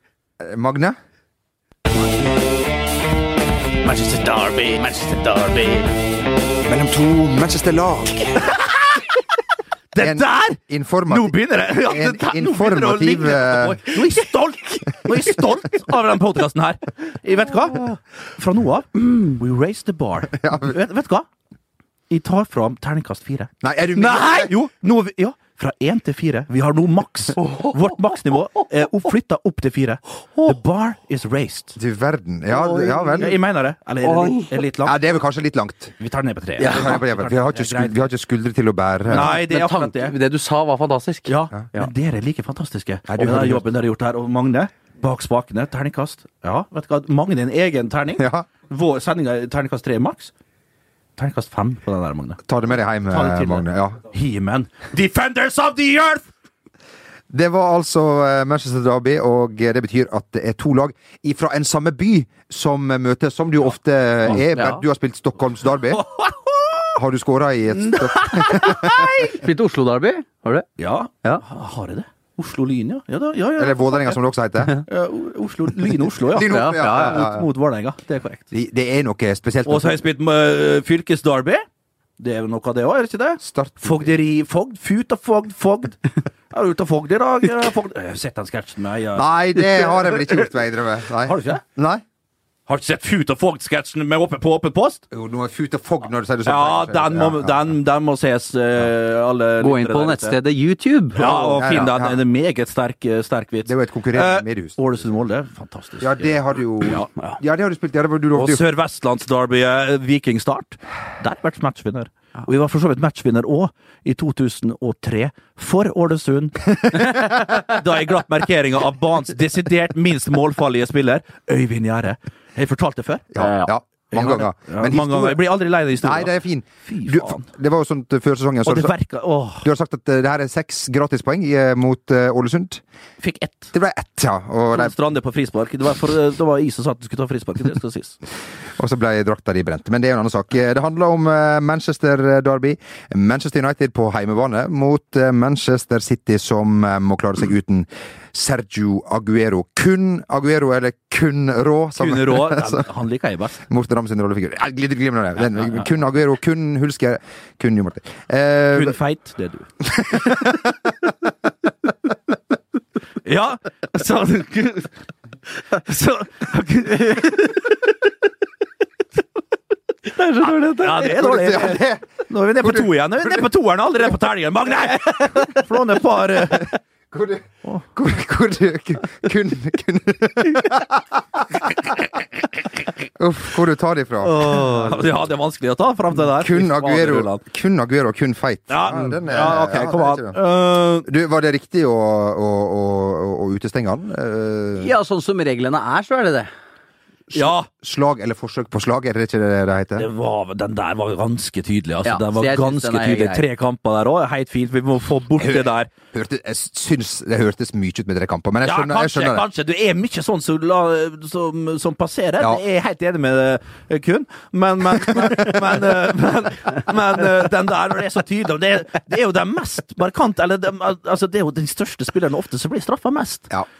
Magne? Manchester Derby, Manchester Derby. Mellom to Manchester-lag. Det En der! Nå Informativ begynner det! Ja, det en der, nå begynner det å informativ, eh, ligne etterpå. Nå er jeg stolt Nå er jeg stolt av den podkasten her. Jeg vet hva? Fra nå av mm, We raise the bar. Vet, vet hva? Jeg tar fram terningkast fire. Nei, er du Nei! Jo, nå er vi, ja, fra én til fire. Vi har nå maks. Vårt maksnivå er opp- flytta opp til fire. The bar is raised. Du verden. Ja, du- ja vel. Ja, jeg mener det. Eller er det litt- er det litt Ja, langt? det er vel kanskje litt langt. Vi tar det ned på tre. Ja, ja, ja, Vi har ikke skuldre, vi har ikke skuldre til å bære. Nei, det er Men akkurat det. tanken- det du sa var fantastisk. Ja, men dere er like fantastiske. Nei, og du den har der det. jobben dere har gjort her, og Magne, bak spakene, terningkast. Ja, vet du hva, Magne er en egen terning. Ja. Vår sending er terningkast tre maks. Terningkast fem på den der, Magne. Ta det med deg hjem, eh, Ta det til deg. Magne. Ja. He-Man. Defenders of the Earth! Det var altså eh, Manchester Derby, og eh, det betyr at det er to lag fra en samme by som eh, møtes, som du jo ofte er. Ja. Du har spilt Stockholms Derby. Har du skåra i et Stock- Spilte Oslo Derby, har du det? Ja. Ja. Ha- Har jeg det? Oslo Lyn, ja. ja, da, ja, ja. Eller Vålerenga, som det også heter. Ja, Eh, O- Oslo, Lyn Oslo, ja. Lyn Oslo, ja, ja, ja, ja. Mot, mot Vålerenga. Det er korrekt. Det det er noe spesielt. Og så har jeg spilt med fylkesderby. Det er jo noe av det òg, er det ikke det? Start Fogderi, fogd, fut og fogd, fogd. Jeg er ute av fogd i dag. jeg er Fogd. Jeg har sett den sketsjen med Eia. Nei, det har jeg vel ikke gjort, må jeg innrømme. Nei. Har du ikke det? Nei? Har du ikke sett fut og fogd-sketsjen med åpen på åpen post? Jo, nå er fut og fogg når du sier det sånn. Ja, den må, Ja, ja. den, den må ses, eh, alle Gå inn lyttere på der ute. nettstedet YouTube. Ja, og Ja, ja, finn den. ja. En meget sterk, eh, sterk vits. Det er jo et konkurrerende Eh, mediehus. Ålesund-Molde, fantastisk. Ja, det har du jo Ja, ja. Ja, det har du spilt. Ja, det var du Og lovte jo. Sør-Vestlandsderbyet Vikingstart. Der har jeg vært matchvinner. Og vi var for så vidt matchvinner òg, i 2003, for Ålesund. da jeg glapp markeringa av banens desidert minst målfarlige spiller, Øyvind Gjerde. Har jeg fortalt det før? Ja, ja. Mange ganger. Ja, mange ganger. Jeg blir aldri lei av Nei, historien. det er fin. Fy Du, faen. det var jo sånn til før sesongen. Så Og du, det sa- verka Åh. du har sagt at eh, det her er seks gratispoeng eh, mot eh, Ålesund. Fikk ett. Det ble ett, ja. Og, Trond de, Strande på frispark. Det var, for, det var jeg som sa at du skulle ta frispark. Det skal sies. og så ble drakta di brent. Men det er jo en annen sak. Eh, Det handler om eh, Manchester Derby. Manchester United på heimebane mot eh, Manchester City, som eh, må klare seg uten Sergio Aguero. Kun Aguero, eller kun Rå, som Altså, Kunne rå. Den- Han liker jeg best. Morten Ramm sin rollefigur. Ja, glitter- glimrende. Den, Kun Aguero, kun Hulsker, kun Jo Martin. Eh, Hun feit, det er du. ja, så Så Det er så dårlig, dette. Ja, det er dårlig. Ja, det- Nå er vi nede på to igjen. Nå er vi nede på toeren allerede på tellingen. Magne! Flåne et par eh, Hvor du Hvor, hvor du kun, kun Uff, hvor du tar det fra. Ja, det er vanskelig å ta fram til det der. Kun Fy faen, Aguero, Ruland. kun Aguero, kun feit. Ja, den er- ja, OK, ja, den kom er an. ikke det. Eh, Du, var det riktig å, å, å, å- å utestenge han? Eh, Ja, sånn som reglene er, så er det det. ja, Slag eller forsøk på slag, er det ikke det det heter? det var, den der var ganske tydelig. Altså, Ja, den så var jeg synes ganske den er tydelig. grei. Tre kamper der òg, helt fint. Vi må få bort det der. Hørte, jeg syns det hørtes mye ut med tre kamper, men jeg Ja, skjønner, jeg kanskje, skjønner det. kanskje. Du er mye sånn som, la- som, som passerer. Ja. Jeg er helt enig med eh, Kun, men men, men, men, eh, men, men eh, den der, når det er så tydelig og det, er- det er jo den mest markante Eller den- al- altså, det er jo den største spilleren ofte som blir straffa mest. Ja.